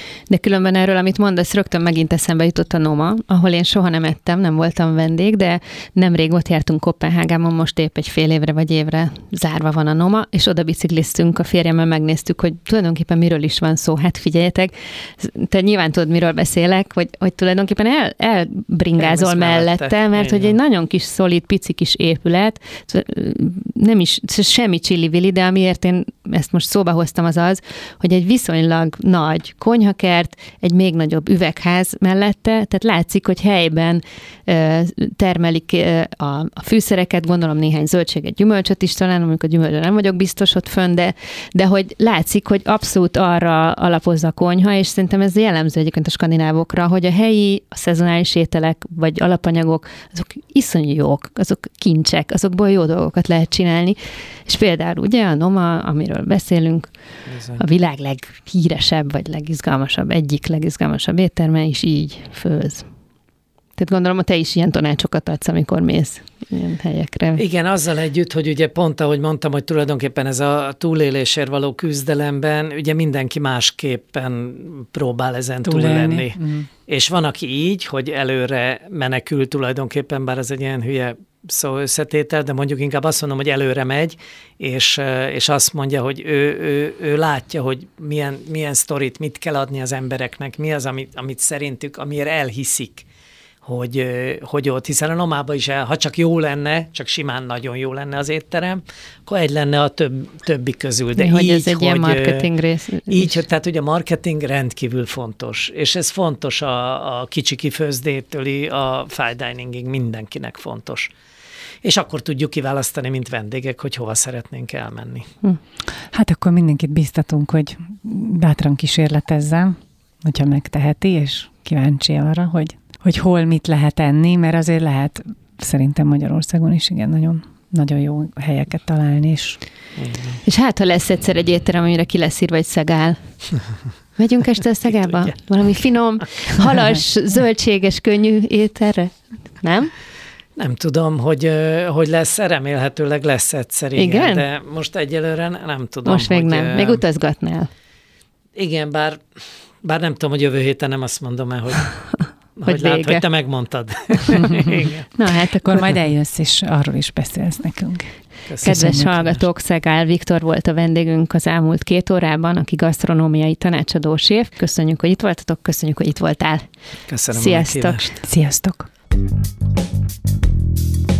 De különben erről, amit mondasz, rögtön megint eszembe jutott a Noma, ahol én soha nem ettem, nem voltam vendég, de nemrég ott jártunk Kopenhágában, most épp egy fél évre vagy évre zárva van a Noma, és oda bicikliztünk a férjemmel, megnéztük, hogy tulajdonképpen miről is van szó. Hát figyeljetek, te nyilván tudod, miről beszélek, hogy, hogy tulajdonképpen el, elbringázol mellette, mellette, mert hogy egy nagyon kis szolid, pici kis épület, nem is semmi csili de amiért én ezt most szóba hoztam az az, hogy egy viszonylag nagy konyhakert, egy még nagyobb üvegház mellette, tehát látszik, hogy helyben termelik a, a fűszereket, gondolom néhány zöldséget, gyümölcsöt is talán, amikor gyümölcsön nem vagyok biztos ott fönn, de, de hogy látszik, hogy abszolút arra alapozza a konyha, és szerintem ez jellemző egyébként a skandinávokra, hogy a helyi, a szezonális ételek vagy alapanyagok, azok iszonyú jók, azok kincsek, azokból jó dolgokat lehet csinálni. És például ugye a Noma, amiről beszélünk, Bizony. a világ leghíresebb vagy legizgalmasabb, egyik legizgalmasabb étterme is így főz. Tehát gondolom, hogy te is ilyen tanácsokat adsz, amikor mész ilyen helyekre. Igen, azzal együtt, hogy ugye pont ahogy mondtam, hogy tulajdonképpen ez a túlélésért való küzdelemben, ugye mindenki másképpen próbál ezen túlélni. Mm. És van, aki így, hogy előre menekül tulajdonképpen, bár ez egy ilyen hülye szó összetétel, de mondjuk inkább azt mondom, hogy előre megy, és, és azt mondja, hogy ő, ő, ő látja, hogy milyen, milyen sztorit, mit kell adni az embereknek, mi az, amit, amit szerintük, amiért elhiszik hogy, hogy ott, hiszen a Nomába is, el, ha csak jó lenne, csak simán nagyon jó lenne az étterem, akkor egy lenne a több, többi közül. De hogy így, ez egy hogy, ilyen marketing rész. Így, hogy, tehát ugye a marketing rendkívül fontos, és ez fontos a, a kicsi kifőzdétől a fine diningig mindenkinek fontos és akkor tudjuk kiválasztani, mint vendégek, hogy hova szeretnénk elmenni. Hm. Hát akkor mindenkit biztatunk, hogy bátran kísérletezzen, hogyha megteheti, és kíváncsi arra, hogy hogy hol mit lehet enni, mert azért lehet szerintem Magyarországon is igen nagyon nagyon jó helyeket találni. És, és hát, ha lesz egyszer egy étterem, amire ki lesz írva egy szegál. Megyünk este a szegába? Valami finom, halas, zöldséges, könnyű ételre? Nem? Nem tudom, hogy, hogy lesz, remélhetőleg lesz egyszer, igen, igen? de most egyelőre nem tudom. Most még hogy, nem, még utazgatnál. Igen, bár, bár nem tudom, hogy jövő héten nem azt mondom el, hogy hogy, hogy lát, hogy te megmondtad. Na hát akkor majd eljössz, és arról is beszélsz nekünk. Köszönöm. Kedves hallgatók, Szegál Viktor volt a vendégünk az elmúlt két órában, aki gasztronómiai tanácsadó séf. Köszönjük, hogy itt voltatok, köszönjük, hogy itt voltál. Köszönöm Sziasztok. Sziasztok.